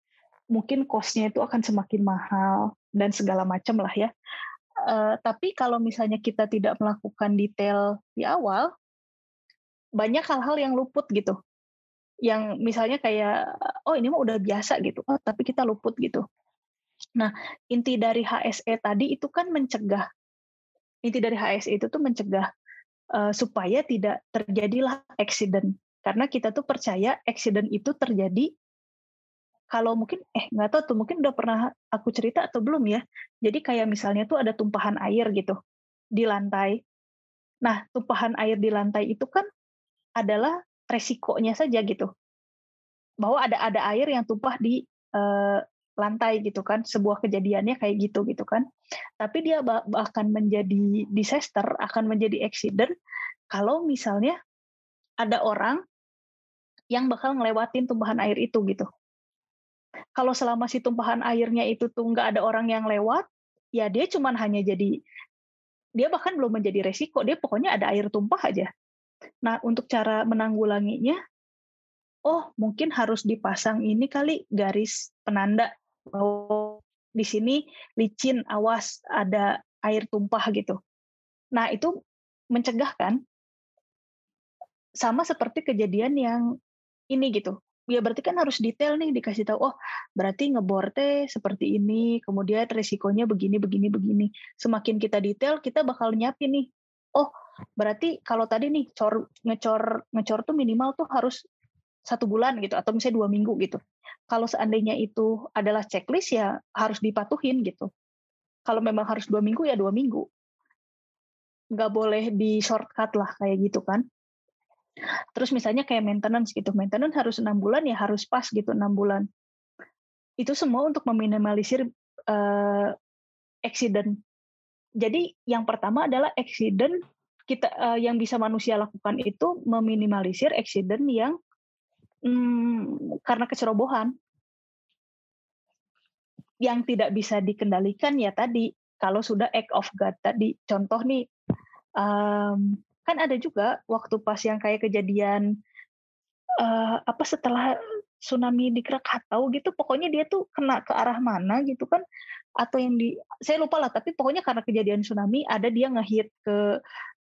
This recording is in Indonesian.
Mungkin cost-nya itu akan semakin mahal dan segala macam lah ya. Uh, tapi kalau misalnya kita tidak melakukan detail di awal, banyak hal-hal yang luput gitu. Yang misalnya kayak, oh ini mah udah biasa gitu, oh, tapi kita luput gitu. Nah, inti dari HSE tadi itu kan mencegah. Inti dari HSE itu tuh mencegah uh, supaya tidak terjadilah accident. Karena kita tuh percaya accident itu terjadi kalau mungkin eh nggak tahu tuh mungkin udah pernah aku cerita atau belum ya. Jadi kayak misalnya tuh ada tumpahan air gitu di lantai. Nah, tumpahan air di lantai itu kan adalah resikonya saja gitu. Bahwa ada ada air yang tumpah di eh, lantai gitu kan, sebuah kejadiannya kayak gitu gitu kan. Tapi dia bahkan menjadi disaster, akan menjadi accident kalau misalnya ada orang yang bakal ngelewatin tumpahan air itu gitu kalau selama si tumpahan airnya itu tuh nggak ada orang yang lewat, ya dia cuman hanya jadi dia bahkan belum menjadi resiko, dia pokoknya ada air tumpah aja. Nah, untuk cara menanggulanginya, oh mungkin harus dipasang ini kali garis penanda bahwa di sini licin, awas ada air tumpah gitu. Nah, itu mencegah kan? Sama seperti kejadian yang ini gitu ya berarti kan harus detail nih dikasih tahu oh berarti ngebor teh seperti ini kemudian resikonya begini begini begini semakin kita detail kita bakal nyiapin nih oh berarti kalau tadi nih cor ngecor ngecor tuh minimal tuh harus satu bulan gitu atau misalnya dua minggu gitu kalau seandainya itu adalah checklist ya harus dipatuhin gitu kalau memang harus dua minggu ya dua minggu nggak boleh di shortcut lah kayak gitu kan Terus misalnya kayak maintenance gitu, maintenance harus enam bulan ya harus pas gitu enam bulan. Itu semua untuk meminimalisir uh, accident. Jadi yang pertama adalah accident kita uh, yang bisa manusia lakukan itu meminimalisir accident yang hmm, karena kecerobohan. Yang tidak bisa dikendalikan ya tadi kalau sudah act of God tadi. Contoh nih um, kan ada juga waktu pas yang kayak kejadian uh, apa setelah tsunami di Krakatau gitu pokoknya dia tuh kena ke arah mana gitu kan atau yang di saya lupa lah tapi pokoknya karena kejadian tsunami ada dia ngehit ke